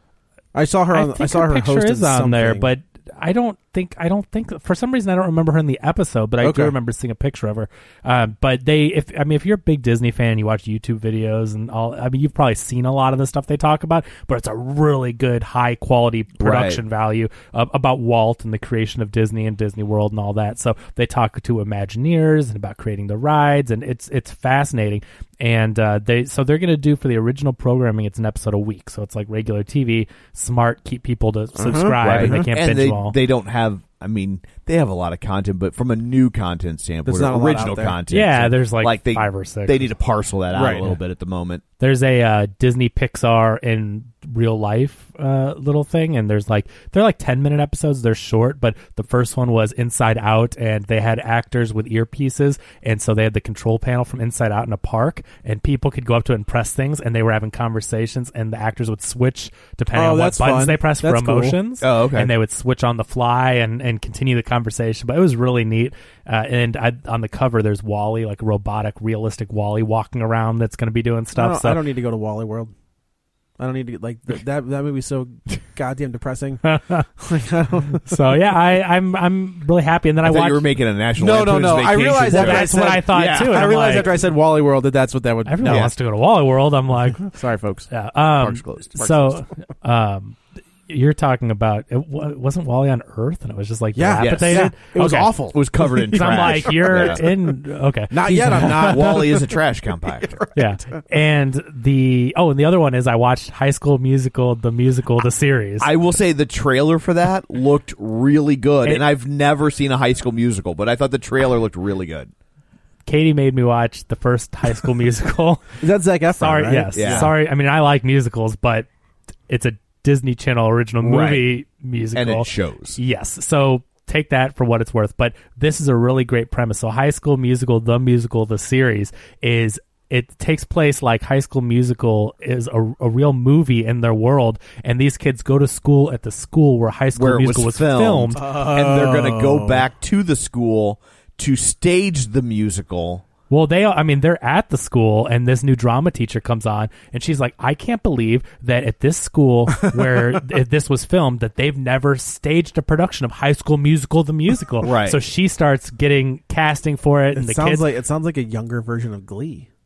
I saw her. On, I, think saw her, picture host is in on there, something. but I don't think I don't think for some reason I don't remember her in the episode, but I Okay. do remember seeing a picture of her. Um, but they, if I mean, if you're a big Disney fan, and you watch YouTube videos and all. I mean, you've probably seen a lot of the stuff they talk about, but it's a really good, high quality production value uh, about Walt and the creation of Disney and Disney World and all that. So they talk to Imagineers and about creating the rides, and it's it's fascinating. And uh, they so they're going to do for the original programming, it's an episode a week, so it's like regular TV. Smart, keep people to subscribe, Right. and they can't and binge they, them all. they don't have. I mean, they have a lot of content, but from a new content standpoint, There's not a lot original out there. content. Yeah, so, there's like they, five or six. They need to parcel that out Right. a little bit at the moment. there's a uh, Disney Pixar in real life uh, little thing, and there's like they're like ten minute episodes. They're short, but the first one was Inside Out, and they had actors with earpieces, and so they had the control panel from Inside Out in a park, and people could go up to it and press things, and they were having conversations, and the actors would switch depending Oh, on what that's buttons fun. they press That's for cool. emotions. Oh, okay. And they would switch on the fly and and continue the conversation, but it was really neat. Uh, and I, on the cover, there's Wally, like a robotic, realistic Wally walking around that's going to be doing I stuff. Oh, don't, so I don't need to go to Wally World. I don't need to like th- that. That movie's so goddamn depressing. So yeah, I, I'm I'm really happy. And then I, I, thought watched. you were making a national. No, no, Lampoon's no. I Vacation realized Well, after joke. that's I said, what I thought yeah, too. and I I'm realized like, after I said Wally World that that's what that would. everyone Yeah. wants to go to Wally World. I'm like, Sorry, folks. yeah. Um, Park's closed. Park's so, um, you're talking about it w- wasn't Wally on Earth, and it was just like Yeah. Yes. dilapidated. Yeah. It was Okay. awful. It was covered in 'Cause I'm trash. like, you're Yeah. in okay. Not yet. I'm not. Wally is a trash compactor. Yeah, and the oh, and the other one is I watched High School Musical, the musical, the series. I will say the trailer for that looked really good, It- and I've never seen a High School Musical, but I thought the trailer looked really good. Katie made me watch the first High School Musical. Is that Zach Efron? Sorry, right? yes, Yeah. sorry. I mean, I like musicals, but it's a Disney Channel original Right. movie And musical, it shows. Yes. So take that for what it's worth. But this is a really great premise. So High School Musical, the musical, the series is it takes place like High School Musical is a, a real movie in their world, and these kids go to school at the school where High School where it was Musical filmed, and they're going to go back to the school to stage the musical. Well, they, I mean, they're at the school, and this new drama teacher comes on, and she's like, "I can't believe that at this school where th- this was filmed, that they've never staged a production of High School Musical, the musical." Right. So she starts getting casting for it, It and the sounds kids. like it sounds like a younger version of Glee.